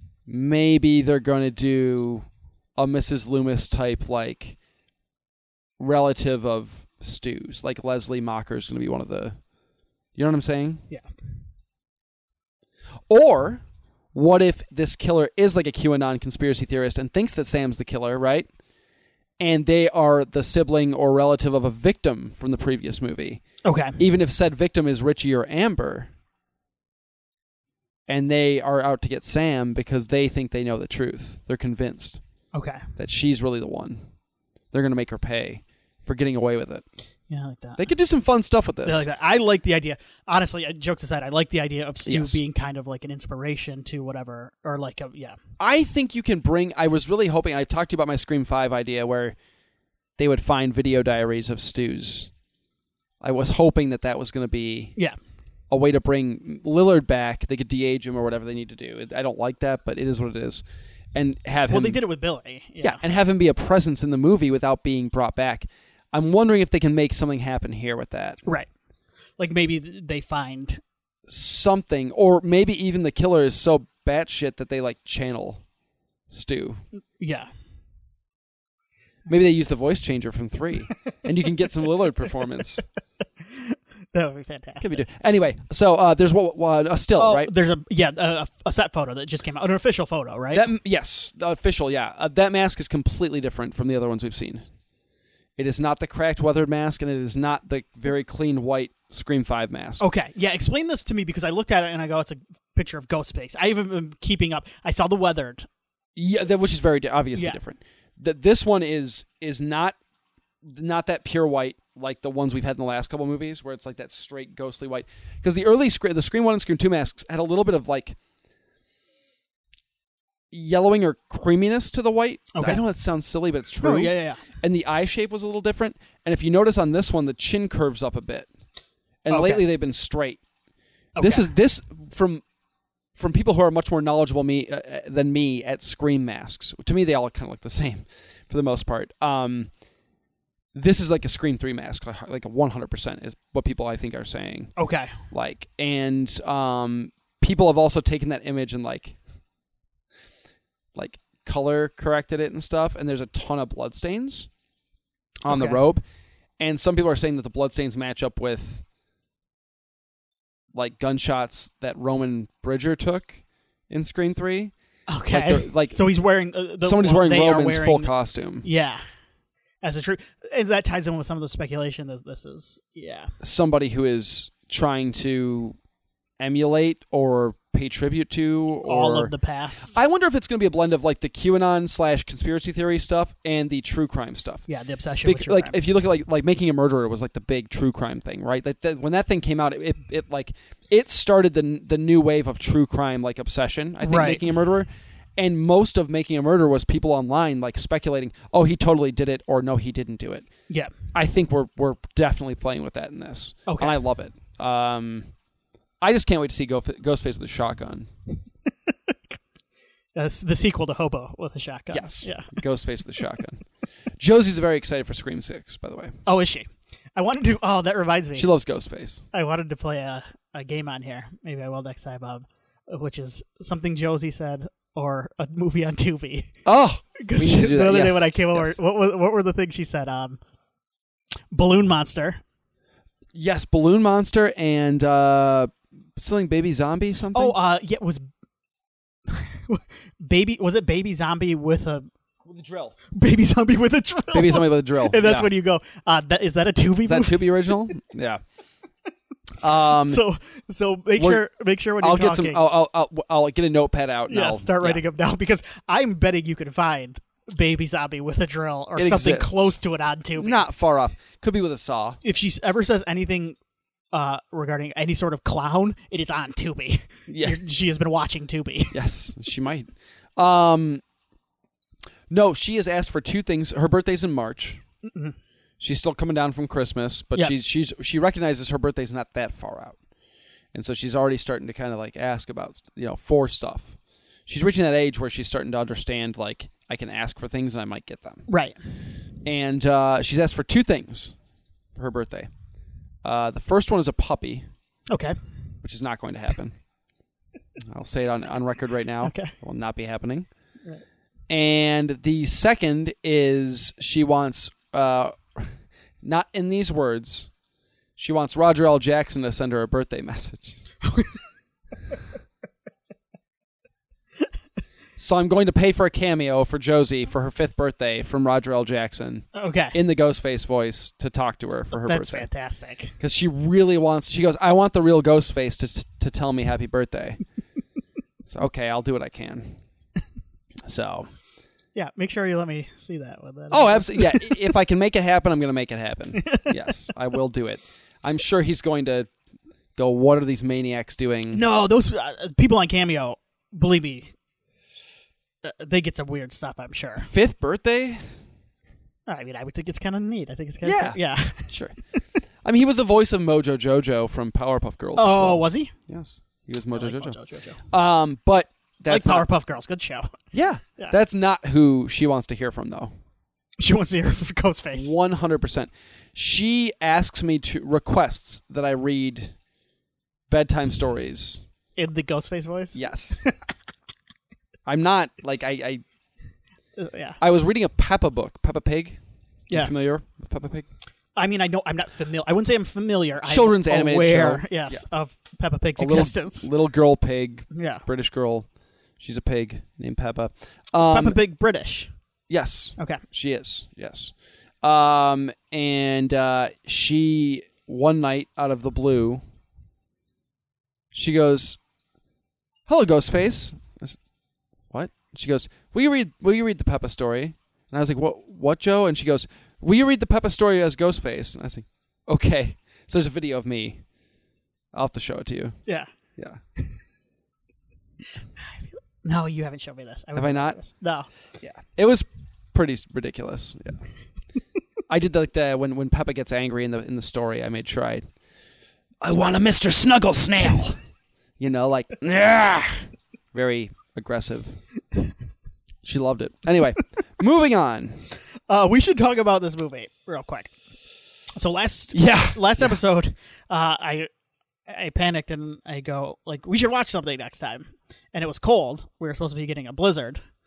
maybe they're going to do a Mrs. Loomis type, like, relative of Stu's. Like, Leslie Mocker is going to be one of the. You know what I'm saying? Yeah. Or what if this killer is like a QAnon conspiracy theorist and thinks that Sam's the killer, right? And they are the sibling or relative of a victim from the previous movie. Okay. Even if said victim is Richie or Amber, and they are out to get Sam because they think they know the truth. They're convinced Okay. that she's really the one. They're going to make her pay for getting away with it. Yeah, I like that. They could do some fun stuff with I this. like that. I like the idea. Honestly, uh, jokes aside, I like the idea of Stu Yes. being kind of like an inspiration to whatever, or like a yeah. I think you can bring. I was really hoping. I talked to you about my Scream Five idea, where they would find video diaries of Stu's. I was hoping that that was going to be Yeah. a way to bring Lillard back. They could de-age him or whatever they need to do. It- I don't like that, but it is what it is. And have Well, him. they did it with Billy. yeah. and have him be a presence in the movie without being brought back. I'm wondering if they can make something happen here with that. Right. Like maybe th- they find. Something, or maybe even the killer is so batshit that they like channel Stu. Yeah. Maybe they use the voice changer from three, and you can get some Lillard performance. That would be fantastic. Could be do- Anyway, so uh, there's what, what a still Oh, right? there's a yeah a, a set photo that just came out, an official photo, right? That yes, the official. Yeah, uh, that mask is completely different from the other ones we've seen. It is not the cracked weathered mask, and it is not the very clean white Scream Five mask. okay, yeah. Explain this to me because I looked at it and I go, it's a picture of Ghost Space. I even been keeping up. I saw the weathered. Yeah, that, which is very di- obviously Yeah. different. Th this one is is not not that pure white like the ones we've had in the last couple movies, where it's like that straight ghostly white. Because the early screen, the Scream One and Scream Two masks had a little bit of like yellowing or creaminess to the white. Okay. I know that sounds silly, but it's true. Oh, yeah, yeah, yeah. And the eye shape was a little different. And if you notice on this one, the chin curves up a bit. And Okay. lately they've been straight. This Okay. is this from from people who are much more knowledgeable me uh, uh, than me at scream masks. To me, they all kind of look the same for the most part. Um, this is like a scream three mask, like like a one hundred percent is what people I think are saying. okay. Like, and um, people have also taken that image and like like color corrected it and stuff. And there's a ton of blood stains on the Okay. robe, and some people are saying that the blood stains match up with like gunshots that Roman Bridger took in Screen Three. Okay. they're- like- so he's wearing uh, the, Somebody's well, wearing they are Roman's full wearing- costume. Yeah. As a true, and that ties in with some of the speculation that this is, yeah, somebody who is trying to emulate or pay tribute to or all of the past. I wonder if it's going to be a blend of like the QAnon slash conspiracy theory stuff and the true crime stuff. yeah, the obsession. Big, with your like crime. if you look at like like making a murderer was like the big true crime thing, right? That, that when that thing came out, it, it, it like it started the the new wave of true crime like obsession. I think Right. making a murderer, and most of making a murderer was people online like speculating, oh he totally did it or no he didn't do it. yeah, I think we're we're definitely playing with that in this. Okay. And I love it. Um, I just can't wait to see Go- Ghostface with a shotgun. Uh, s- the sequel to Hobo with a shotgun. Yes. Yeah. Ghostface with a shotgun. Josie's very excited for Scream Six. By the way, Oh, is she? I wanted to. Oh, that reminds me. she loves Ghostface. I wanted to play a, a game on here. Maybe I will next time, Bob. Which is something Josie said or a movie on Tubi. Oh, Because We need to do the that. other day Yes. when I came over, Yes. what was, what were the things she said? Um, balloon monster. yes, Balloon Monster and uh, something Baby Zombie something. Oh, uh, yeah, it was baby. Was it baby zombie with a with a drill. baby zombie with a drill? Baby Zombie with a drill. and that's yeah. when you go. Uh, that, is that a Tubi is that movie? Tubi original? yeah. Um, so so make We're- sure make sure when I'll you're get some. talking, I'll, I'll, I'll I'll get a notepad out. and yeah, I'll- start writing them down because I'm betting you can find baby zombie with a drill or It something exists. close to it on Tubi. Not far off. Could be with a saw. if she s- ever says anything uh, regarding any sort of clown, it is on Tubi. Yeah. You're- she has been watching Tubi. Yes, she might. Um, no, she has asked for two things. Her birthday's in March. She's still coming down from Christmas, but Yeah. she's she's she recognizes her birthday's not that far out, and so she's already starting to kind of like ask about you know for stuff. She's reaching that age where she's starting to understand like I can ask for things and I might get them. right. And uh, she's asked for two things for her birthday: Uh, the first one is a puppy, Okay. which is not going to happen. I'll say it on, on record right now. Okay. It will not be happening. And the second is she wants, uh, not in these words, she wants Roger L. Jackson to send her a birthday message. so I'm going to pay for a cameo for Josie for her fifth birthday from Roger L. Jackson Okay. in the Ghostface voice to talk to her for her That's birthday fantastic. because she really wants. She goes, "I want the real Ghostface to to tell me happy birthday." so okay, I'll do what I can. So Yeah, make sure you let me see that one. That oh, absolutely. Yeah, i- if I can make it happen, I'm going to make it happen. Yes, I will do it. I'm sure he's going to go. What are these maniacs doing? no, those uh, people on Cameo, believe me, uh, they get some weird stuff. I'm sure. Fifth birthday? I mean, I would think it's kind of neat. I think it's kind of Yeah. yeah. Sure. I mean, he was the voice of Mojo Jojo from Powerpuff Girls. as Oh, well. was he? yes, he was Mojo Like Jojo. Mojo Jojo. Um, but Like that's not, Powerpuff Girls, good show. yeah, Yeah. that's not who she wants to hear from though. She wants to hear Ghostface. One hundred percent. She asks me to requests that I read bedtime stories. in the Ghostface voice? Yes. I'm not like I, I Uh, yeah. I was reading a Peppa book, Peppa Pig. You Yeah. familiar with Peppa Pig? I mean, I know I'm not familiar. I wouldn't say I'm familiar. Children's I'm animated aware, show. yes, of Peppa Pig's A little- existence. Little girl pig, yeah. British girl. She's a pig named Peppa. Um, Peppa Pig British. Yes. Okay. She is, yes. Um, and uh, she one night out of the blue, she goes, "Hello, Ghostface." I s- what? She goes, "Will you read? Will you read the Peppa story?" And I was like, "What? What, Joe?" And she goes, "Will you read the Peppa story as Ghostface?" And I was like, "Okay." So there's a video of me. I'll have to show it to you. Yeah. Yeah. No, you haven't shown me this. I Have I not? this. No. Yeah, it was pretty s- ridiculous. Yeah, I did the, like the when when Peppa gets angry in the in the story. I made sure I, I want a Mister Snuggle Snail. you know, like "Nyah!" very aggressive. She loved it. Anyway, moving on. Uh, we should talk about this movie real quick. So last Yeah, last episode, uh, I I panicked and I go like, we should watch something next time. And it was cold. We were supposed to be getting a blizzard,